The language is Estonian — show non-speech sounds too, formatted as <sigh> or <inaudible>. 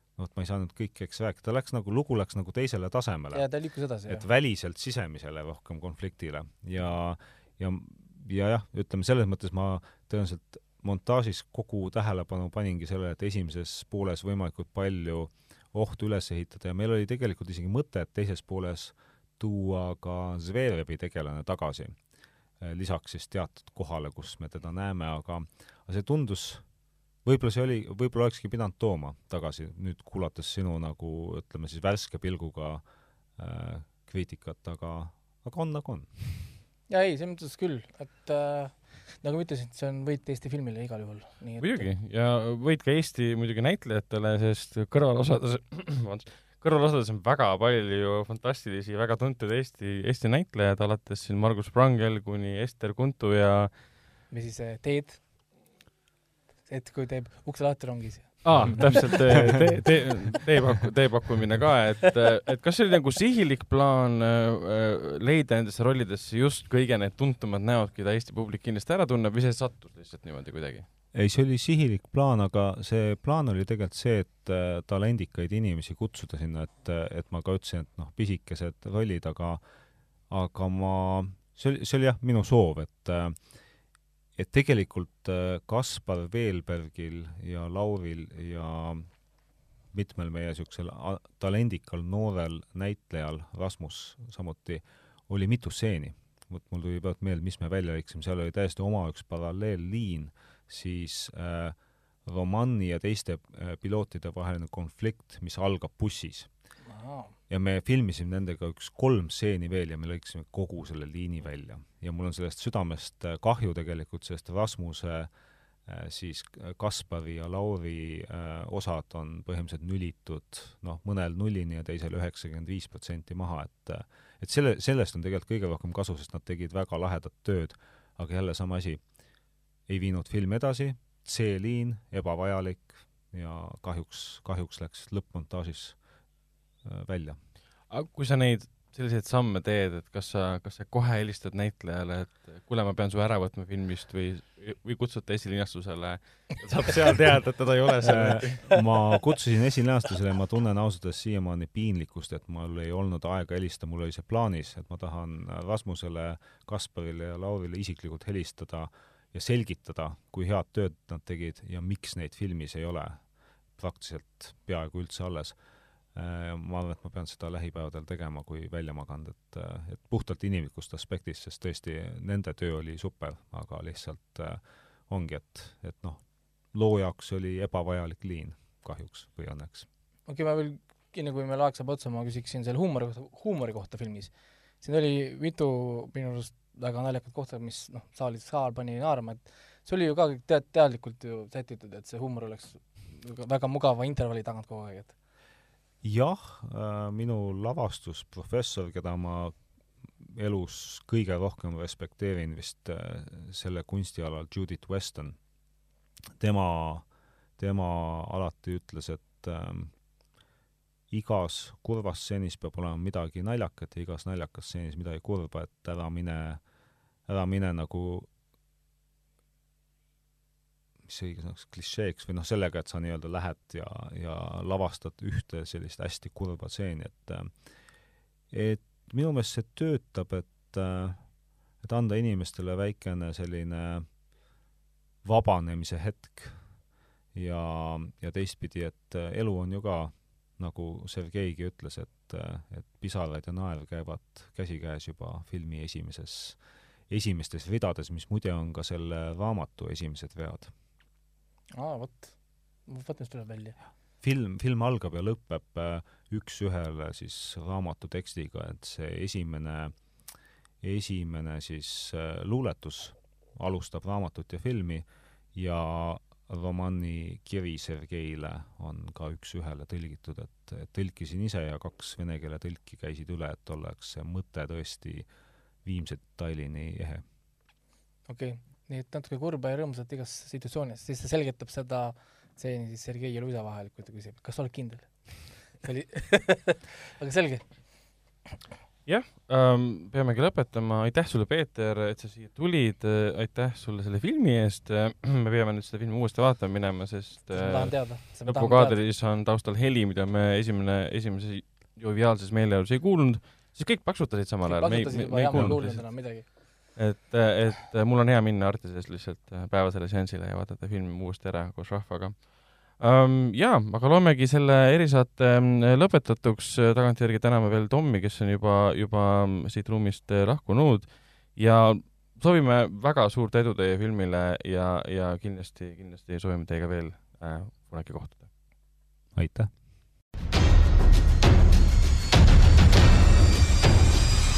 noh, ma ei saa nüüd kõike, eks rääkida, ta läks nagu, lugu läks nagu teisele tasemele ja ta liikus edasi, et jah. väliselt sisemisele rohkem konfliktile ja, ja, ja jah, ütleme selles mõttes ma tõenäoliselt montaažis kogu tähelepanu paningi sellele, et esimeses pooles võimalikult palju ohtu üles ehitada ja meil oli tegelikult isegi mõte, et teises pooles tuua ka Zverevi tegelane tagasi, lisaks siis teatud kohale, kus me teda näeme, aga aga see tundus võib-olla see oli, võib-olla olekski pidanud tooma tagasi, nüüd kuulates sinu nagu ütleme siis värske pilguga äh, kriitikat, aga, aga on nagu on. Ja ei, selles mõttes küll, et äh, nagu ma ütlesin, see on võit Eesti filmile igal juhul, muidugi, ja võit ka Eesti muidugi näitlejatele, sest kõrvalosades, <clears throat> kõrvalosades on väga palju fantastilisi, väga tuntud Eesti, Eesti näitlejaid, alates siin Margus Prangel kuni Ester Kuntu ja või siis äh, Teed, et kui teeb ukse lahti rongis. aa, täpselt, tee, tee, tee pakku-, tee pakkumine ka, et, et kas see oli nagu sihilik plaan äh, leida nendesse rollidesse just kõige need tuntumad näod, keda Eesti publik kindlasti ära tunneb või see sattus lihtsalt niimoodi kuidagi? ei, see oli sihilik plaan, aga see plaan oli tegelikult see, et äh, talendikaid inimesi kutsuda sinna, et, et ma ka ütlesin, et noh, pisikesed rollid, aga aga ma, see oli, see oli jah, minu soov, et äh, et tegelikult äh, Kaspar Veelbergil ja Lauril ja mitmel meie niisugusel talendikal noorel näitlejal, Rasmus samuti, oli mitu stseeni. vot mul tuli praegu meelde, mis me välja lõikasime, seal oli täiesti oma üks paralleelliin, siis äh, Romani ja teiste äh, pilootide vaheline konflikt, mis algab bussis. Ja me filmisime nendega üks kolm stseeni veel ja me lõikasime kogu selle liini välja. ja mul on sellest südamest äh, kahju tegelikult, sest Rasmuse äh, siis Kaspari ja Lauri äh, osad on põhimõtteliselt nülitud noh, mõnel nullini ja teisel üheksakümmend viis protsenti maha, et et selle, sellest on tegelikult kõige rohkem kasu, sest nad tegid väga lahedat tööd, aga jälle sama asi, ei viinud film edasi, C-liin, ebavajalik ja kahjuks, kahjuks läks lõppmontaažis äh, välja. aga kui sa neid selliseid samme teed, et kas sa, kas sa kohe helistad näitlejale, et kuule, ma pean su ära võtma filmist või, või kutsud ta esilinastusele, saab <laughs> seal teada, et teda ei ole seal? Äh, ma kutsusin esilinastusele ma tunnen ausalt öeldes siiamaani piinlikkust, et mul ei olnud aega helistada, mul oli see plaanis, et ma tahan Rasmusele, Kasparile ja Laurile isiklikult helistada ja selgitada, kui head tööd nad tegid ja miks neid filmis ei ole praktiliselt peaaegu üldse alles. Ma arvan, et ma pean seda lähipäevadel tegema, kui välja maganud, et, et puhtalt inimlikust aspektist, sest tõesti nende töö oli super, aga lihtsalt äh, ongi, et, et noh, loo jaoks oli ebavajalik liin kahjuks või õnneks. okei okay,, ma veel, enne kui meil aeg saab otsa, ma küsiksin selle huumori kohta, huumori kohta filmis. siin oli mitu minu arust väga naljakat kohta, mis noh, saalis saal pani naerma, et see oli ju ka tead-, teadlikult ju sätitud, et see huumor oleks väga mugava intervalli tagant kogu aeg, et jah äh,, minu lavastusprofessor, keda ma elus kõige rohkem respekteerin vist äh, selle kunstialal, Judith Weston, tema, tema alati ütles, et ähm, igas kurvas stseenis peab olema midagi naljakat ja igas naljakas stseenis midagi kurba, et ära mine, ära mine nagu mis see õige sõnaks, klišeeks või noh, sellega, et sa nii-öelda lähed ja, ja lavastad ühte sellist hästi kurba stseeni, et et minu meelest see töötab, et et anda inimestele väikene selline vabanemise hetk ja, ja teistpidi, et elu on ju ka, nagu Sergeigi ütles, et, et pisarad ja naer käivad käsikäes juba filmi esimeses, esimestes ridades, mis muide on ka selle raamatu esimesed vead aa, vot, vot mis tuleb välja. film, film algab ja lõpeb äh, üks-ühele siis raamatu tekstiga, et see esimene, esimene siis äh, luuletus alustab raamatut ja filmi ja romani kiri Sergeile on ka üks-ühele tõlgitud, et tõlkisin ise ja kaks vene keele tõlki käisid üle, et oleks see mõte tõesti viimse detailini ehe. okei okay., nii et natuke kurba ja rõõmsat igas situatsioonis, siis see selgitab seda stseeni siis Sergei ja Luisa vahel, kui ta küsib, kas sa oled kindel? see oli <laughs> aga selge. Jah ähm,, peamegi lõpetama, aitäh sulle, Peeter, et sa siia tulid, aitäh sulle selle filmi eest, <clears throat> me peame nüüd seda filmi uuesti vaatama minema, sest teada. lõpukaadris on taustal heli, mida me esimene, esimeses joviaalses meeleolus ei kuulnud, siis kõik paksutasid samal ajal, me ei, me, me ei kuulnud. Et, et mul on hea minna Artises lihtsalt päevasele seansile ja vaadata film uuesti ära koos rahvaga um,. Jaa, aga loemegi selle erisaate lõpetatuks, tagantjärgi täname veel Tommi, kes on juba, juba siit ruumist lahkunud ja soovime väga suurt edu teie filmile ja, ja kindlasti, kindlasti soovime teiega veel äh, kunagi kohtuda. aitäh!